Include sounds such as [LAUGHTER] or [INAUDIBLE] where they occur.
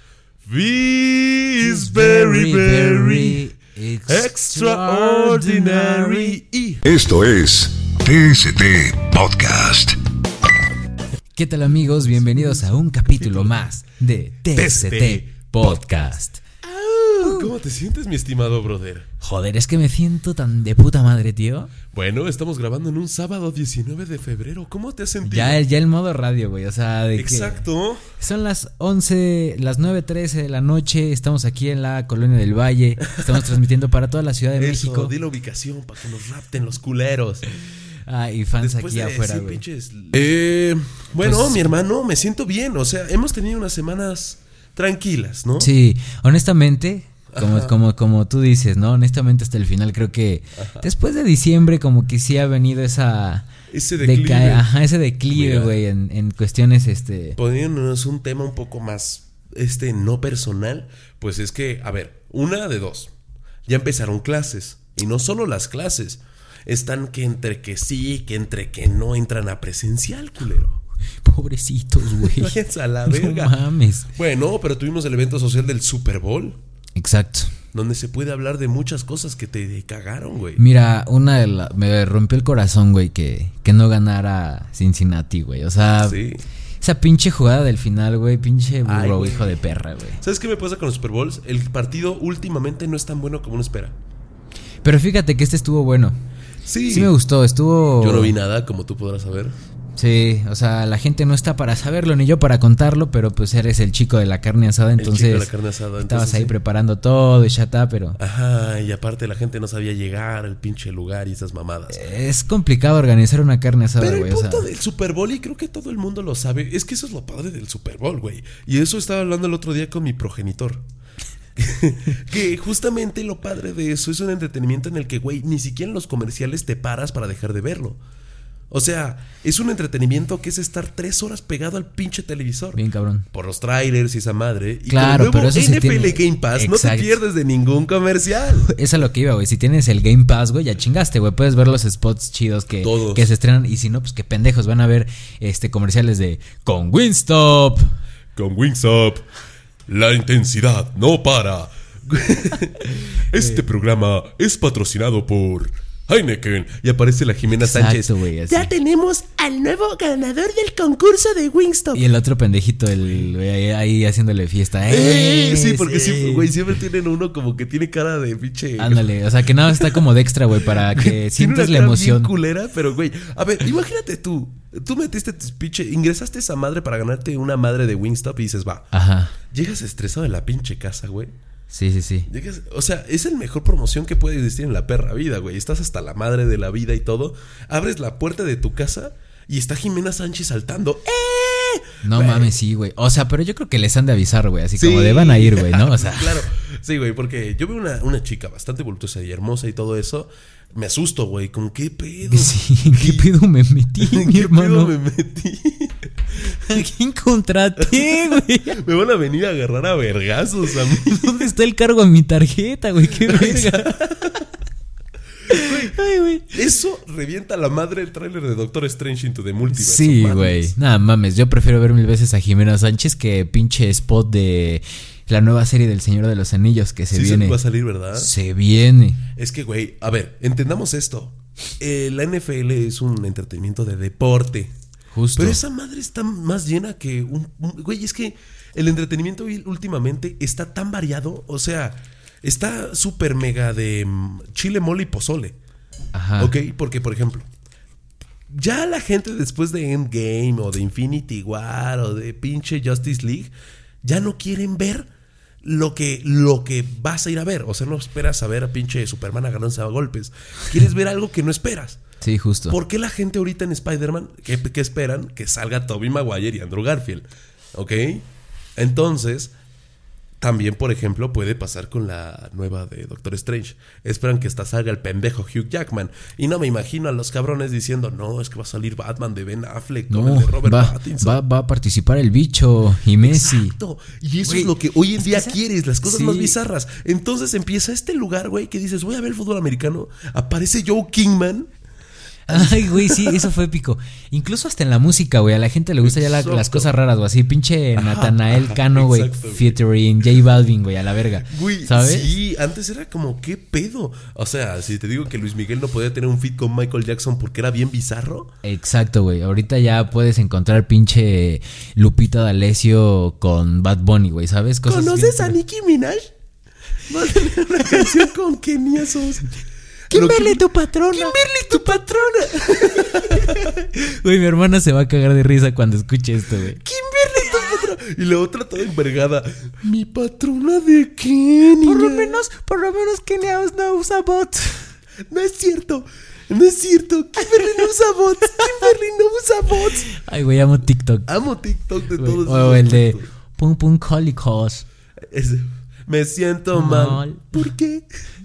V is very, very extraordinary. Y Esto es TST Podcast. ¿Qué tal amigos? Bienvenidos a un capítulo más de TST Podcast. ¿Cómo te sientes, mi estimado brother? Joder, es que me siento tan de puta madre, tío. Bueno, estamos grabando en un sábado 19 de febrero. ¿Cómo te has sentido? Ya, ya el modo radio, güey. O sea, de que- Exacto. Son las 11, las 9.13 de la noche. Estamos aquí en la Colonia del Valle. [LAUGHS] Estamos transmitiendo para toda la Ciudad de Eso, México. di la ubicación para que nos rapten los culeros. Ah, y fans Después aquí de- afuera, sí, güey. pinches- Eh, bueno, Pues- mi hermano, me siento bien. O sea, hemos tenido unas semanas tranquilas, ¿no? Sí, honestamente, como, como, como tú dices, ¿no? Honestamente hasta el final creo que después de diciembre como que sí ha venido esa... Ese deca- declive. ajá, ese declive, Mira. güey, en, en cuestiones, este... Poniéndonos un tema un poco más, este, no personal, pues es que, a ver, una de dos. Ya empezaron clases. Y no solo las clases. Están que entre que sí, que entre que no entran a presencial, culero. Pobrecitos, [LAUGHS] güey. Váyanse a la No verga. mames. Bueno, pero tuvimos el evento social del Super Bowl, Exacto. donde se puede hablar de muchas cosas que te cagaron, güey. Mira, una de la- me rompió el corazón, güey, que, que no ganara Cincinnati, güey. O sea, Sí. esa pinche jugada del final, güey, pinche Ay, burro, güey. hijo de perra, güey. ¿Sabes qué me pasa con los Super Bowls? El partido últimamente no es tan bueno como uno espera. Pero fíjate que este estuvo bueno. Sí. Sí, me gustó, estuvo... Yo no vi nada, como tú podrás saber. Sí, o sea, la gente no está para saberlo ni yo para contarlo, pero pues eres el chico de la carne asada, chico entonces de la carne asada, estabas entonces ahí sí. preparando todo y ya está, pero Ajá, y aparte la gente no sabía llegar al pinche lugar y esas mamadas. es complicado organizar una carne asada, Pero el Eh, güey, o sea, punto del Super Bowl, y creo que todo el mundo lo sabe, es que eso es lo padre del Super Bowl, güey. Y eso estaba hablando el otro día con mi progenitor. [LAUGHS] que justamente lo padre de eso es un entretenimiento en el que, güey, ni siquiera en los comerciales te paras para dejar de verlo. O sea, es un entretenimiento que es estar tres horas pegado al pinche televisor. bien cabrón. Por los trailers y esa madre. Y Claro, con el nuevo pero eso se NFL tiene- Game Pass no te Exacto. pierdes de ningún comercial. Esa es lo que iba, güey. Si tienes el Game Pass, güey, ya chingaste, güey. Puedes ver los spots chidos que, Todos. que se estrenan. Y si no, pues qué pendejos. Van a ver este comerciales de con Winstop. Con Wings Up, la intensidad no [LAUGHS] para. Este programa es patrocinado por Heineken. Y aparece la Jimena Exacto, Sánchez. güey, así. ya tenemos al nuevo ganador del concurso de Wingstop. Y el otro pendejito, el güey, ahí, ahí haciéndole fiesta. Eh, ¡Eh! sí, porque siempre, sí. güey, siempre tienen uno como que tiene cara de pinche. [LAUGHS] Ándale, o sea que nada más está como de extra, güey, para que Tiene una sientas la cara bien emoción. culera, pero güey, a ver, imagínate tú, tú metiste tus pinche, ingresaste esa madre para ganarte una madre de Wingstop y dices, va, Ajá. llegas estresado de la pinche casa, güey. Sí, sí, sí. Llegas- o sea, es el mejor promoción que puede existir en la perra vida, güey. Estás hasta la madre de la vida y todo. Abres la puerta de tu casa y está Jimena Sánchez saltando. ¡Eh! No Güey. mames, sí, güey. O sea, pero yo creo que les han de avisar, güey. Así Sí. como deban a ir, güey, ¿no? O [LAUGHS] sea, claro. Sí, güey, porque yo veo una, una chica bastante voluptuosa y hermosa y todo eso. Me asusto, güey. ¿Con qué pedo? [LAUGHS] sí, ¿en qué pedo me metí, ¿En mi qué pedo hermano? me metí? ¿A quién contraté, güey? Me van a venir a agarrar a vergazos a mí. ¿Dónde está el cargo a mi tarjeta, güey? Qué verga. [LAUGHS] Ay, güey. Eso revienta la madre el tráiler de Doctor Strange into the Multiverse. Sí, mames. güey. Nada mames, yo prefiero ver mil veces a Jimena Sánchez que pinche spot de la nueva serie del Señor de los Anillos que se Sí, viene. se va a salir, ¿verdad? Se viene. Es que, güey, a ver, entendamos esto. Eh, la NFL es un entretenimiento de deporte. Justo. Pero esa madre está más llena que un... un- Güey, es que el entretenimiento hoy últimamente está tan variado. O sea, está súper mega de mm, chile, mole y pozole. Ajá. ¿Ok? Porque, por ejemplo, ya la gente después de Endgame o de Infinity War o de pinche Justice League, ya no quieren ver lo que, lo que vas a ir a ver. O sea, no esperas a ver a pinche Superman agarrándose a golpes. Quieres ver algo que no esperas. Sí, justo. ¿Por qué la gente ahorita en Spider-Man, qué, qué esperan? Que salga Tobey Maguire y Andrew Garfield. ¿Ok? Entonces, también, por ejemplo, puede pasar con la nueva de Doctor Strange. Esperan que esta salga el pendejo Hugh Jackman. Y no me imagino a los cabrones diciendo, no, es que va a salir Batman de Ben Affleck, con el No, de Robert va, Pattinson. va, va a participar el bicho y Messi. Exacto. Y eso Güey, es lo que hoy en es que día esa- quieres, las cosas más Sí. bizarras. Entonces empieza este lugar, güey, que dices, voy a ver el fútbol americano. Aparece Joe Kingman. Ay, güey, sí, eso fue épico. Incluso hasta en la música, güey. A la gente le gusta ya la- las Exacto. cosas raras, güey. Así, pinche Natanael ajá, Cano, güey. exacto, güey. Featuring J Balvin, güey, a la verga. Güey, ¿Sabes? sí, antes era como, ¿qué pedo? O sea, si te digo que Luis Miguel no podía tener un feat con Michael Jackson porque era bien bizarro. Exacto, güey. Ahorita ya puedes encontrar pinche Lupita D'Alessio con Bad Bunny, güey, ¿sabes? Cosas bien- ¿Conoces a Nicki Minaj? Va a tener una canción con Kenia Sosa. Lo que- Kimberly, tu patrona. Kimberly, tu patrona. [LAUGHS] Güey, mi hermana se va a cagar de risa cuando escuche esto, güey. Y la otra toda envergada. Mi patrona de Kenia. por lo menos Kenia no usa bot. No es cierto. No es cierto. Kimberly no usa bots. Kimberly no usa bots. Ay, güey, amo TikTok. Amo TikTok de güey. todos. O esos el de puntos. Pum Pum Colicos. Ese, Me siento Mal. mal. ¿Por qué?